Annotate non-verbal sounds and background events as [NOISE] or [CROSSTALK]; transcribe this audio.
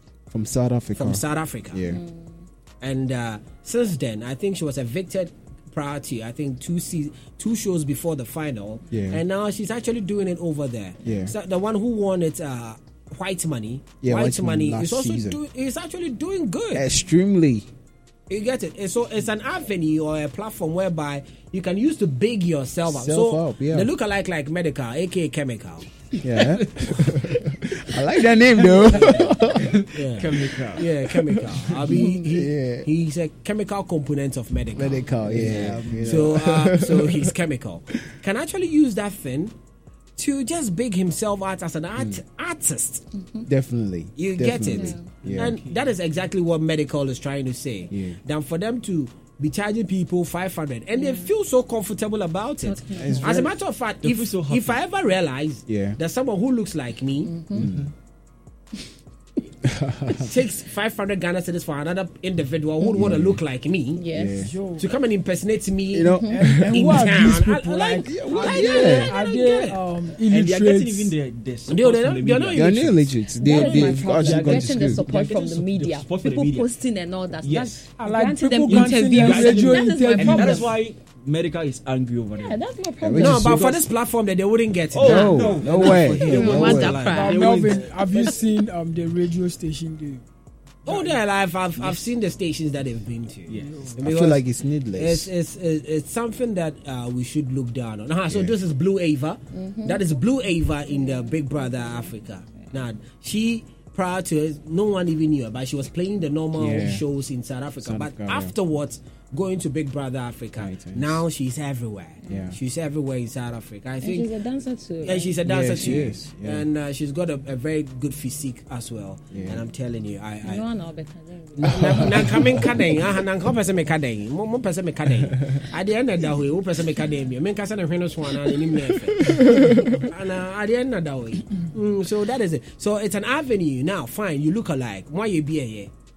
From South Africa. from South Africa, Hmm. Hmm. Yeah. and uh, since then I think she was evicted prior to I think two se- two shows before the final, Yeah. and now she's actually doing it over there. Yeah. So the one who won it, uh, White Money, Yeah, White, White Money, Money last is also season. doing is actually doing good. Extremely. You get it. And So it's an avenue or a platform whereby you can use to big yourself up. Self so up, yeah. the lookalike like medical, aka chemical. Yeah. [LAUGHS] I like that name though. chemical. [LAUGHS] Yeah, chemical. I mean, he, Yeah. he's a chemical component of medical. Medical, yeah. I mean, So, uh, [LAUGHS] so he's chemical. Can actually use that thing to just big himself out as an art, Hmm. artist. definitely. You definitely. get it. Yeah. And that is exactly what medical is trying to say. Yeah. Than for them to be charging people 500 and they feel so comfortable about it. As a matter of fact, They if, feel so happy. if I ever realize Yeah. that someone who looks like me [LAUGHS] takes 500 Ghana cedis for another individual who would want to look like me Yes. to come and impersonate me You know, in Mm-hmm. And who are town, these I- I people? like, Like, like, what- I- I- yeah. I are don't get they it. um, And they are getting even illiterate? the the support They're- from the they're media. not they are new legits. They That is my problem. they've actually They are gone getting the to school. support They are from the getting media, the support from the people media. posting and all that. Yes. I like granting people them granting them interviews. radio That is my interviews. And problem. that is why medical is angry over Yeah, there. that's my which problem. No, is but because- for this platform, that they wouldn't get it. No, no, way. They No won't way. want that Uh, crap. They won't- Melvin, have you seen um, the radio station? The, Oh, they're alive. I've, I've seen the stations that they've been to. Yes. I feel like it's it's, needless. it's, it's, it's something that uh, we should look down on. Uh-huh, so this is Blue Ava. That is Blue Ava in the Big Brother Africa. Now, she, prior to it, no one even knew her, but she was playing the normal Yeah. shows in South Africa. South but Africa, yeah. afterwards, going to Big Brother Africa, Right, yes. now she's everywhere. Yeah. She's everywhere in South Africa. I think She's a dancer too. and she's a dancer Yeah, too. she is, yeah. And uh, she's got a, a very good physique as well. Yeah. And I'm telling you, I. I No one know better. na coming kaden ah na nka pese me kaden mo mo pese me kaden ade na da hoye wo pese me kaden bi me nka se na hwe no so ana ni me fe ana ade na da hoye mm, so that is it so it's an avenue now fine you look alike why you be here